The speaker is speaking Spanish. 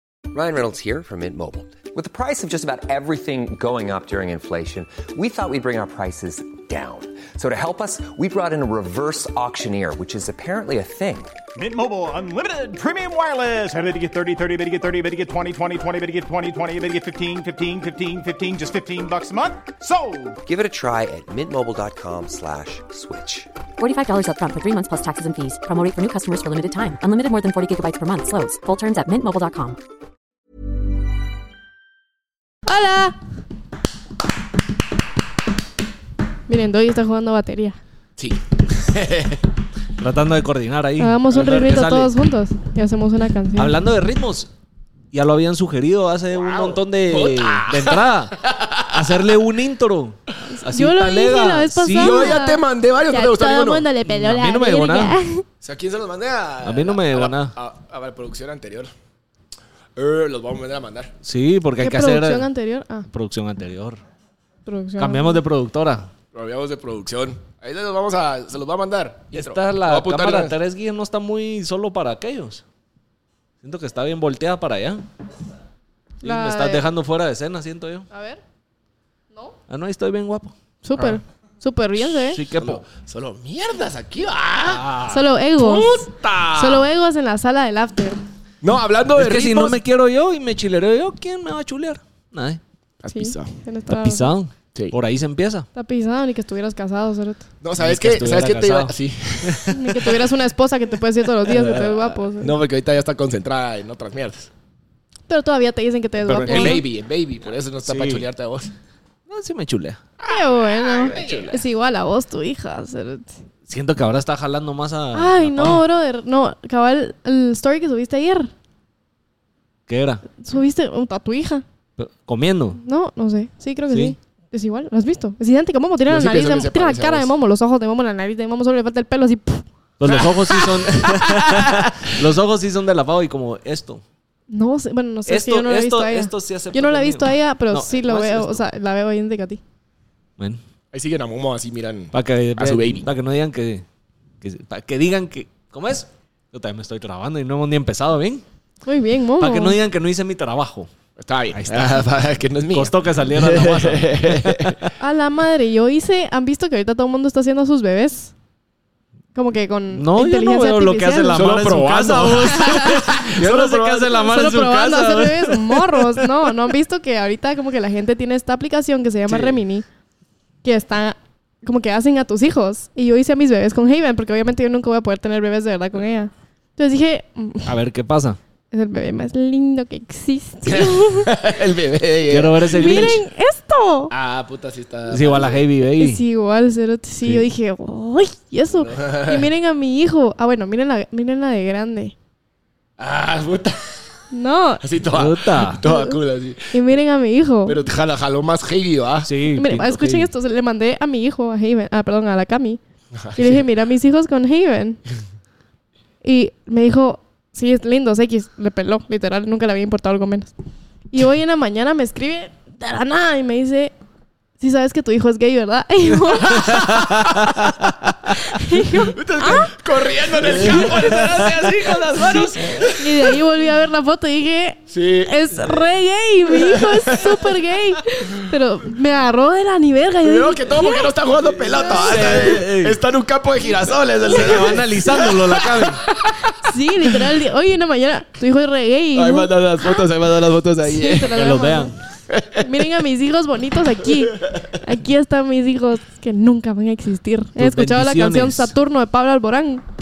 Ryan Reynolds here from Mint Mobile. With the price of just about everything going up during inflation, we thought we'd bring our prices down. So to help us, we brought in a reverse auctioneer, which is apparently a thing. Mint Mobile unlimited premium wireless. Ready to get 30, 30, bet you get 30, bet you get 20, 20, 20, bet you get 20, 20, bet you get 15, 15, 15, 15 just 15 bucks a month. So, Give it a try at mintmobile.com slash switch. $45 upfront for three months plus taxes and fees. Promo rate for new customers for limited time. Unlimited more than 40 gigabytes per month. Slows. Full terms at mintmobile.com. ¡Hola! Miren, Doy está jugando batería. Sí. Tratando de coordinar ahí. Hagamos A un ver qué ritmito sale. todos juntos y hacemos una canción. Hablando de ritmos, ya lo habían sugerido hace un montón de, de entrada. Hacerle un intro. Así Yo lo talega. dije la vez Sí, pasada. yo Yo ya te mandé varios, Ya no te gustó todo el ninguno. mundo le peló A la mí no me llegó verga. nada. O sea, ¿A quién se los mandé? A, A mí no me llegó la- nada. A, a la producción anterior. Eh, los vamos a volver a mandar. Sí, porque hay ¿Qué que hacer... producción anterior? Ah, Producción anterior. producción. Cambiamos de productora. Lo habíamos de producción. Ahí se los vamos a, se los va a mandar. Y Intro. esta Lo voy a la apuntar cámara de una vez. 3G no está muy solo para aquellos. Siento que está bien volteada para allá. Y La me estás de- dejando fuera de escena, siento yo. A ver. ¿No? Ah, no, ahí estoy bien guapo. Súper. Súper bien, se ve. Ah. Sí, qué po- Solo, solo mierdas aquí, va. Ah. Solo egos. ¡Puta! Solo egos en la sala del after. No, hablando de Es que si ritmos- no me quiero yo y me chilereo yo, ¿quién me va a chulear? Nadie. Has Sí, pisado. él Está pisado. Sí. Por ahí se empieza. Está pisado, ni que estuvieras casado, Cerote. No, ¿sabes Ni que qué? ¿Sabes qué estuviera te iba? casado. Sí. Ni que tuvieras una esposa que te puede decir todos los días que te ves guapo. o sea. No, porque ahorita ya está concentrada en otras mierdas. Pero todavía te dicen que te ves guapo. El baby, el baby. Por eso no está Sí. para chulearte a vos. No, Ah, sí me chulea. Qué Ah, bueno. Es igual a vos, tu hija. Cerote. Siento que ahora está jalando más a. Ay, a no, Pau. brother. No, cabal, el story que subiste ayer. ¿Qué era? Subiste un- a tu hija. Pero, Comiendo. No, no sé. Sí, creo que sí. Sí. Es igual, ¿lo has visto? Es idéntico a Momo. Tiene Yo la sí nariz, pienso que de, se tiene la parece a cara de vos. Momo, los ojos de Momo, la nariz de Momo, solo le falta el pelo así. ¡puf! Pues los ojos sí son. los ojos sí son de lavado y como esto. No sé, bueno, no sé si Esto- yo no la he visto esto- a ella. esto sí acepto yo no la he visto a conmigo. ella, pero No, sí lo no es veo, esto. o sea, la veo idéntica a ti. Bueno. Ahí siguen a Momo así, miran. Para que, A su baby. Para que no digan que. que para que digan que. ¿Cómo es? Yo también me estoy trabando y no hemos ni empezado bien. Muy bien, Momo. Para que no digan que no hice mi trabajo. Está bien. Ahí está. Ah, para que no es mío. Costó que saliera la masa. A la madre, yo hice. ¿Han visto que ahorita todo el mundo está haciendo a sus bebés? Como que con. No, yo no inteligencia veo lo que hace la artificial. Solo mano en su probando. casa. vos. Yo no sé qué hace la mano Solo en su probando casa. hacer vos. bebés morros. No, no han visto que ahorita como que la gente tiene esta aplicación que se llama Sí. Remini, que está como que hacen a tus hijos. Y yo hice a mis bebés con Haven, porque obviamente yo nunca voy a poder tener bebés de verdad con ella. Entonces dije, "Mm, A ver qué pasa. es el bebé más lindo que existe. el bebé. eh. Quiero ver ese glitch. Miren esto. Ah, puta, sí está. Es igual a Heavy Baby. Es igual, cerote. Sí, Sí. yo dije, ¡ay! ¿Y eso? Y miren a mi hijo. Ah, bueno, miren la, miren la de grande. Ah, puta. No. Así toda. Puta. Toda cool, así. Y miren a mi hijo. Pero te jala, jaló más heavy, ¿va? Sí. Mira, pito escuchen heavy. esto, se le mandé a mi hijo, a Haven, ah, perdón, a la Cami. Y le dije, mira mis hijos con Haven. Y me dijo, sí, es lindo, es X, le peló, literal, nunca le había importado algo menos. Y hoy en la mañana me escribe, de la nada, y me dice, sí sabes que tu hijo es gay, ¿verdad? Y yo, Y yo, "Ah". Corriendo en el campo. y de ahí volví a ver la foto y dije, Sí. es re gay, mi hijo es súper gay. Pero me agarró de la ni verga. y yo Creo dije, que todo porque no está jugando pelota. ¿va? Está en un campo de girasoles. El Se va cerebro. analizándolo la cabeza. sí, literal, di- hoy en la mañana tu hijo es re gay. y Ahí yo, mandan las fotos, ahí mandan las fotos ahí. Sí, eh. se las voy Que a los mandar. vean. Miren a mis hijos bonitos aquí. Aquí están mis hijos que nunca van a existir. He Tus escuchado la canción bendiciones. Saturno de Pablo Alborán.